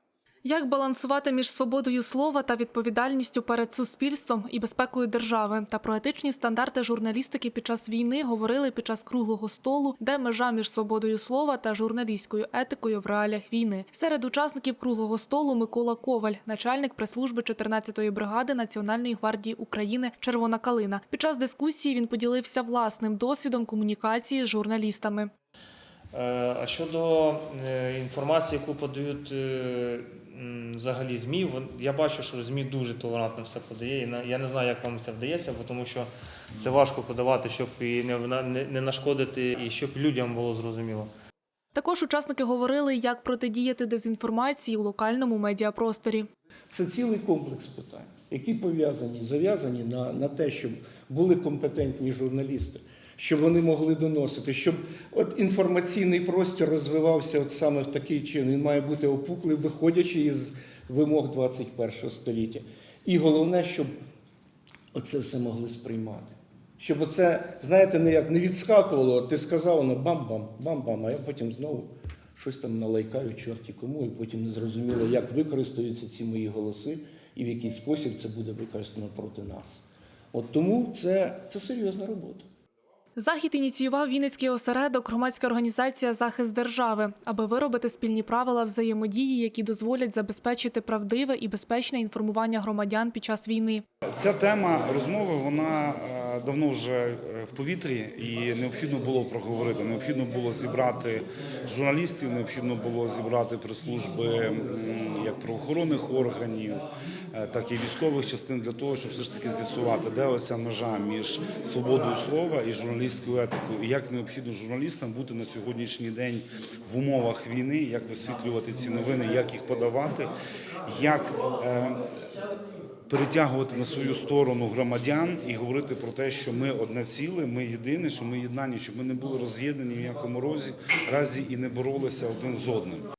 Як балансувати між свободою слова та відповідальністю перед суспільством і безпекою держави та про етичні стандарти журналістики під час війни говорили під час круглого столу, де межа між свободою слова та журналістською етикою в реаліях війни. Серед учасників круглого столу Микола Коваль, начальник прес-служби 14-ї бригади Національної гвардії України Червона калина. Під час дискусії він поділився власним досвідом комунікації з журналістами. Е, А щодо е, інформації, яку подають е, взагалі ЗМІ, я бачу, що ЗМІ дуже толерантно все подає. Я не знаю, як вам це вдається, бо тому що це важко подавати, щоб і не, вна- не, не нашкодити, і щоб людям було зрозуміло. Також учасники говорили, як протидіяти дезінформації у локальному медіапросторі. Це цілий комплекс питань, які пов'язані, зав'язані на, на те, щоб були компетентні журналісти, щоб вони могли доносити, щоб от інформаційний простір розвивався от саме в такий чин. Він має бути опуклий, виходячи із вимог 21 століття. І головне, щоб оце все могли сприймати. Щоб оце, знаєте, не як не відскакувало, ти сказав, воно бам-бам, бам-бам, а я потім знову щось там налайкаю чорті кому, і потім не зрозуміло, як використаються ці мої голоси і в який спосіб це буде використано проти нас. От тому це, це серйозна робота. Захід ініціював Вінницький осередок, громадська організація Захист держави, аби виробити спільні правила взаємодії, які дозволять забезпечити правдиве і безпечне інформування громадян під час війни. Ця тема розмови вона е, давно вже е, в повітрі, і необхідно було проговорити. Необхідно було зібрати журналістів, необхідно було зібрати прес-служби як правоохоронних органів, е, так і військових частин для того, щоб все ж таки з'ясувати, де оця межа між свободою слова і журналістською етикою, і як необхідно журналістам бути на сьогоднішній день в умовах війни, як висвітлювати ці новини, як їх подавати, як е, перетягувати на свою сторону громадян і говорити про те, що ми одне ціле, ми єдине, що ми єднані, щоб ми не були роз'єднані в якому розі разі і не боролися один з одним.